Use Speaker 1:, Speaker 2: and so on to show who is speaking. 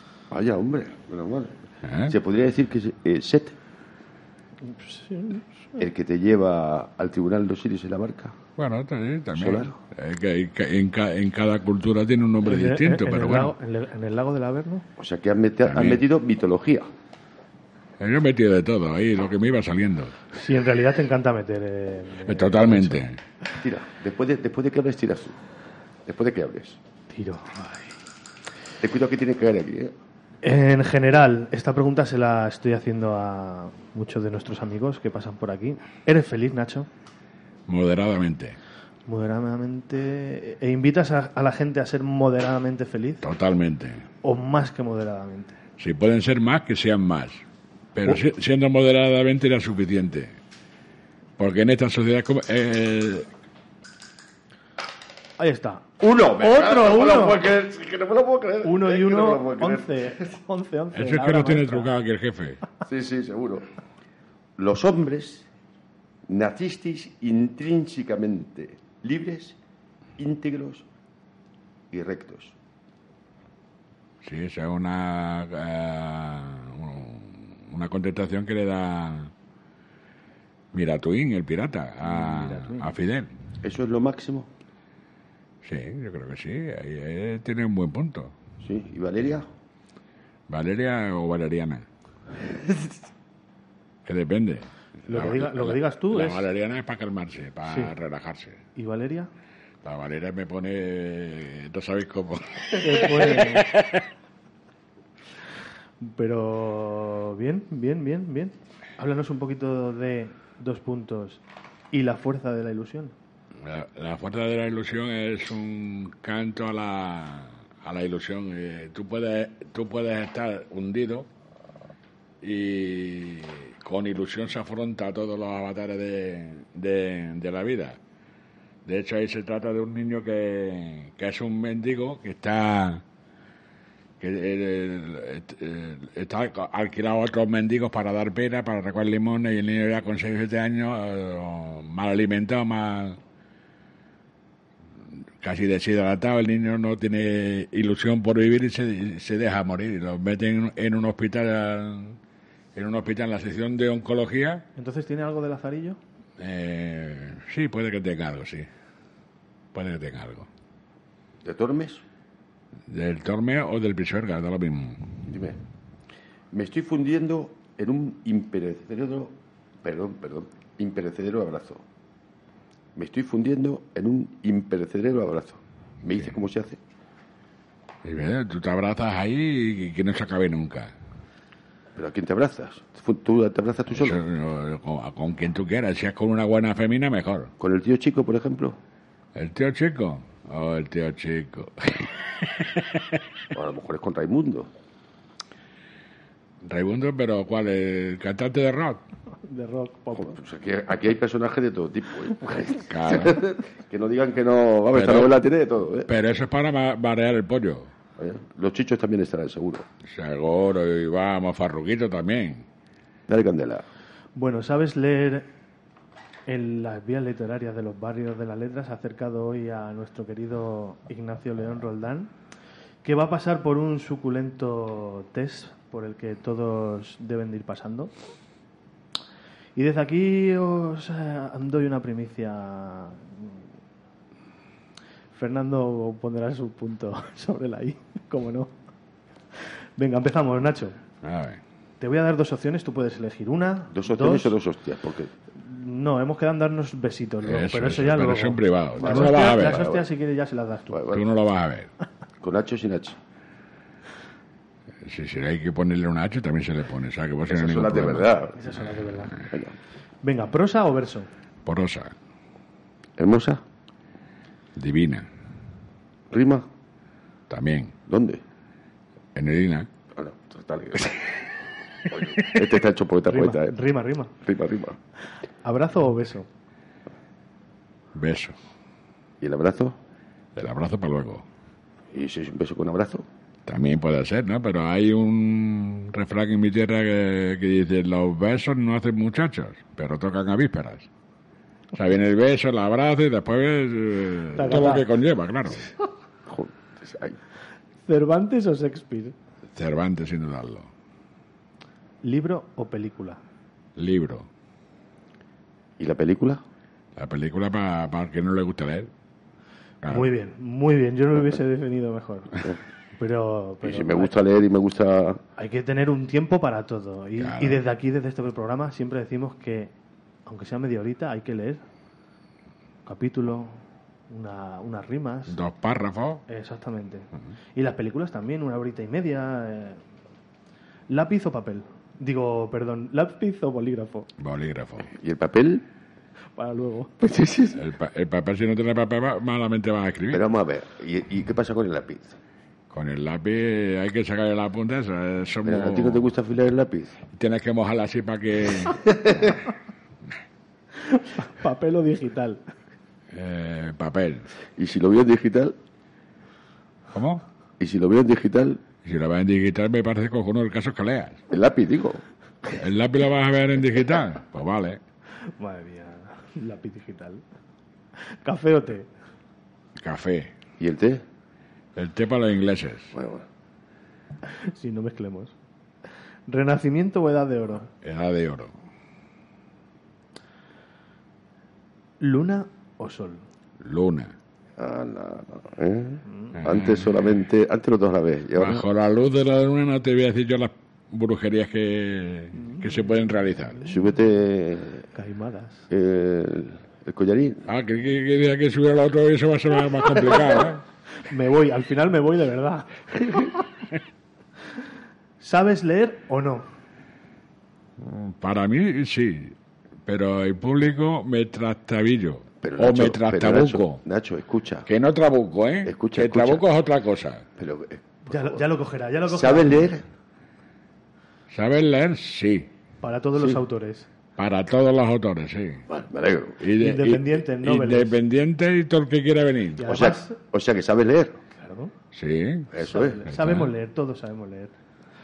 Speaker 1: vaya hombre, menos mal.
Speaker 2: ¿eh?
Speaker 1: Se podría decir que es eh, Set, el que te lleva al tribunal de Osiris en la barca.
Speaker 2: Bueno, t- sí, también.
Speaker 1: Solar.
Speaker 2: Eh, que- que en, ca- en cada cultura tiene un nombre
Speaker 3: En el-
Speaker 2: distinto,
Speaker 3: en
Speaker 2: pero
Speaker 3: el
Speaker 2: bueno.
Speaker 3: lago- en, el, en el lago del Averno.
Speaker 1: O sea que han, meti- han
Speaker 2: También.
Speaker 1: metido mitología.
Speaker 2: eh, Yo metí de todo ahí, lo que me iba saliendo.
Speaker 3: Sí, en realidad te encanta meter. eh,
Speaker 2: Eh, Totalmente.
Speaker 1: Tira, después de, después de que hables, tiras tú. Después de que hables.
Speaker 3: tiro.
Speaker 1: Te cuido que tiene que caer aquí, ¿eh?
Speaker 3: En general, esta pregunta se la estoy haciendo a muchos de nuestros amigos que pasan por aquí. ¿Eres feliz, Nacho?
Speaker 2: Moderadamente.
Speaker 3: Moderadamente. ¿E invitas a, a la gente a ser moderadamente feliz?
Speaker 2: Totalmente.
Speaker 3: ¿O más que moderadamente?
Speaker 2: Si pueden ser más, que sean más. Pero si-
Speaker 3: Oh.
Speaker 2: siendo moderadamente era suficiente. Porque en esta sociedad como- eh,
Speaker 3: Ahí está.
Speaker 1: ¡Uno!
Speaker 3: me Otro, cago, no me lo uno. puedo
Speaker 1: que no me lo puedo creer.
Speaker 3: Uno y uno, once. Once, once.
Speaker 2: eso es que
Speaker 3: Ahora,
Speaker 2: lo tiene
Speaker 3: maestra.
Speaker 2: trucado aquí el jefe.
Speaker 1: Sí, sí, seguro. Los hombres nacisteis intrínsecamente libres, íntegros y rectos.
Speaker 2: Sí, esa es una, eh, una contestación que le da Miratuín, el pirata, a, a Fidel.
Speaker 1: ¿Eso es lo máximo?
Speaker 2: Sí, yo creo que sí. ahí, eh, tiene un buen punto.
Speaker 1: Sí. ¿Y Valeria?
Speaker 2: Valeria o Valeriana. que depende.
Speaker 3: Lo que
Speaker 2: La-
Speaker 3: diga- lo
Speaker 2: la-
Speaker 3: que digas tú
Speaker 2: La
Speaker 3: es-
Speaker 2: Valeriana es para calmarse, para
Speaker 3: Sí.
Speaker 2: relajarse.
Speaker 3: ¿Y Valeria?
Speaker 2: La Valeria me pone. No sabéis cómo.
Speaker 3: Después. Pero bien, bien, bien, bien. Háblanos un poquito de dos puntos y la fuerza de la ilusión.
Speaker 2: La, la fuerza de la ilusión es un canto a la, a la ilusión. Eh, tú, puedes, tú puedes estar hundido y con ilusión se afronta a todos los avatares de, de- de la vida. De hecho, ahí se trata de un niño que, que es un mendigo que está que eh, eh, está alquilado a otros mendigos para dar pena, para recoger limones, y el niño ya con 6 o 7 años, eh, mal alimentado, mal, casi deshidratado, el niño no tiene ilusión por vivir y se, se deja morir. Y lo meten en un hospital, en un hospital en la sección de oncología.
Speaker 3: Entonces, ¿tiene algo de Lazarillo?
Speaker 2: Eh, sí, puede que tenga algo, sí. Puede que tenga algo.
Speaker 1: ¿De Tormes?
Speaker 2: Del torneo o del Pisuerga, da lo mismo.
Speaker 1: Dime. Me estoy fundiendo en un imperecedero. Perdón, perdón. Imperecedero abrazo. Me estoy fundiendo en un imperecedero abrazo. ¿Me dices cómo se hace?
Speaker 2: Y ve, tú te abrazas ahí y que no se acabe nunca.
Speaker 1: ¿Pero a quién te abrazas? ¿Fu- ¿Tú te abrazas tú
Speaker 2: Eso,
Speaker 1: solo?
Speaker 2: no, con, con quien tú quieras, si es con una buena femina, mejor.
Speaker 1: ¿Con el tío chico, por ejemplo?
Speaker 2: ¿El tío chico? Oh, el tío chico.
Speaker 1: O a lo mejor es con Raimundo.
Speaker 2: Raimundo, pero ¿cuál? ¿El cantante de rock?
Speaker 3: De rock, pop.
Speaker 1: Joder, pues aquí, aquí hay personajes de todo tipo. ¿eh?
Speaker 2: Claro.
Speaker 1: que no digan que no. Vamos, esta
Speaker 2: Pero-
Speaker 1: novela tiene de todo. ¿eh?
Speaker 2: Pero eso es para ba- barear el pollo.
Speaker 1: ¿Eh? Los chichos también estarán, seguro.
Speaker 2: Seguro, y vamos, Farruquito también.
Speaker 1: Dale candela.
Speaker 3: Bueno, ¿sabes leer en las vías literarias de los barrios de las letras? Acercado hoy a nuestro querido Ignacio León Roldán, que va a pasar por un suculento test por el que todos deben de ir pasando. Y desde aquí os eh, doy una primicia. Fernando pondrá su punto sobre la I, como no. Venga, empezamos, Nacho.
Speaker 2: A ver.
Speaker 3: Te voy a dar dos opciones, tú puedes elegir una.
Speaker 1: Dos hostias o dos hostias, porque
Speaker 3: No, hemos quedado en darnos besitos luego,
Speaker 2: Eso,
Speaker 3: pero eso
Speaker 2: eso,
Speaker 3: ya
Speaker 2: pero
Speaker 3: lo.
Speaker 2: eso en privado.
Speaker 3: Las
Speaker 2: Tú no
Speaker 3: hostias,
Speaker 2: vas a ver.
Speaker 3: las hostias, si quieres, ya se las das tú.
Speaker 1: Vale,
Speaker 2: Tú
Speaker 1: vale.
Speaker 2: no lo vas a ver.
Speaker 1: con H o sin H.
Speaker 2: Si, si hay que ponerle un H, también se le pone. O sea, que vos
Speaker 1: Esas
Speaker 2: no
Speaker 1: son las de
Speaker 2: problema.
Speaker 1: verdad.
Speaker 3: Esas son las de verdad.
Speaker 1: Venga.
Speaker 3: Venga, prosa o verso.
Speaker 2: Porosa,
Speaker 1: Hermosa,
Speaker 2: divina,
Speaker 1: rima,
Speaker 2: también.
Speaker 1: ¿dónde?
Speaker 2: Enerina,
Speaker 1: Ah, no, mortales. Oye, este está hecho poeta,
Speaker 3: Rima,
Speaker 1: poeta, ¿eh?
Speaker 3: rima, rima.
Speaker 1: Rima, rima.
Speaker 3: ¿Abrazo o beso?
Speaker 2: Beso.
Speaker 1: ¿Y el abrazo?
Speaker 2: El abrazo para luego.
Speaker 1: ¿Y si es un beso con abrazo?
Speaker 2: También puede ser, ¿no? Pero hay un refrán en mi tierra que, que dice, los besos no hacen muchachos, pero tocan a vísperas. O sea, viene el beso, el abrazo y después eh,
Speaker 3: La
Speaker 2: todo lo
Speaker 3: gata.
Speaker 2: que conlleva, claro.
Speaker 1: Joder, ay.
Speaker 3: ¿Cervantes o Shakespeare?
Speaker 2: Cervantes, sin dudarlo.
Speaker 3: ¿Libro o película?
Speaker 2: Libro.
Speaker 1: ¿Y la película?
Speaker 2: La película para el que no le gusta leer. Claro.
Speaker 3: Muy bien, muy bien. Yo no lo hubiese definido mejor.
Speaker 1: Y
Speaker 3: Pero, pero
Speaker 1: si me gusta leer y me gusta...
Speaker 3: hay que tener un tiempo para todo. Y,
Speaker 2: Claro.
Speaker 3: y desde aquí, desde este programa, siempre decimos que, aunque sea media horita, hay que leer un capítulo, una- unas rimas.
Speaker 2: Dos párrafos.
Speaker 3: Exactamente. Y las películas también, una horita y media. eh. Lápiz o papel. Digo, perdón, lápiz o bolígrafo.
Speaker 2: Bolígrafo.
Speaker 1: ¿Y el papel?
Speaker 3: Para luego.
Speaker 2: El, pa- el papel, si no tiene papel, va- malamente vas a escribir.
Speaker 1: Pero vamos a ver, ¿y, y qué pasa con el lápiz?
Speaker 2: Con el lápiz hay que sacar la punta. Esa. Eso
Speaker 1: ¿Pero ¿A
Speaker 2: no-
Speaker 1: ti no te gusta afilar el lápiz?
Speaker 2: Tienes que mojarla así para que...
Speaker 3: Papel o digital.
Speaker 2: eh, papel.
Speaker 1: ¿Y si lo veo en digital?
Speaker 2: ¿Cómo?
Speaker 1: ¿Y si lo veo en digital?
Speaker 2: Si lo vas en digital me parece cojonudo el caso que leas.
Speaker 1: El lápiz, digo.
Speaker 2: ¿El lápiz lo vas a ver en digital? Pues vale.
Speaker 3: Madre mía, lápiz digital. Café o té.
Speaker 2: Café.
Speaker 1: ¿Y el té?
Speaker 2: El té para los ingleses.
Speaker 1: Bueno, bueno.
Speaker 3: Si no mezclemos. Renacimiento o edad de oro.
Speaker 2: Edad de oro.
Speaker 3: Luna o sol.
Speaker 2: Luna.
Speaker 1: Ala, ¿eh? Antes solamente, antes los dos a la vez. Y ahora,
Speaker 2: Bajo la luz de la luna no te voy a decir yo las brujerías que, que se pueden realizar.
Speaker 1: súbete
Speaker 3: Caimadas.
Speaker 1: el, el collarín.
Speaker 2: Ah, que quería que subiera el otro y eso va a ser más complicado, ¿eh?
Speaker 3: Me voy, al final me voy de verdad. ¿Sabes leer o no?
Speaker 2: Para mí, sí. Pero el público me trastabillo.
Speaker 1: Pero
Speaker 2: o me
Speaker 1: pero
Speaker 2: trastabuco.
Speaker 1: Nacho, Nacho, escucha.
Speaker 2: Que no trabuco, ¿eh?
Speaker 1: Escucha,
Speaker 2: que
Speaker 1: escucha.
Speaker 2: trabuco es otra cosa.
Speaker 1: Pero, eh, por
Speaker 3: Ya, lo-
Speaker 1: favor.
Speaker 3: ya lo cogerá, ya lo cogerá.
Speaker 1: ¿Sabes leer?
Speaker 2: ¿Sabes leer? Sí.
Speaker 3: Para todos los autores.
Speaker 2: Para todos los autores, sí.
Speaker 1: Bueno, me alegro.
Speaker 2: Y de-
Speaker 3: Independientes,
Speaker 2: y-
Speaker 3: noveles.
Speaker 2: Independiente y todo el que quiera venir.
Speaker 3: Y
Speaker 1: O sea,
Speaker 3: además,
Speaker 1: o sea que sabes leer.
Speaker 3: claro,
Speaker 2: Sí.
Speaker 1: Eso es.
Speaker 3: sabe- sabemos leer, todos sabemos leer.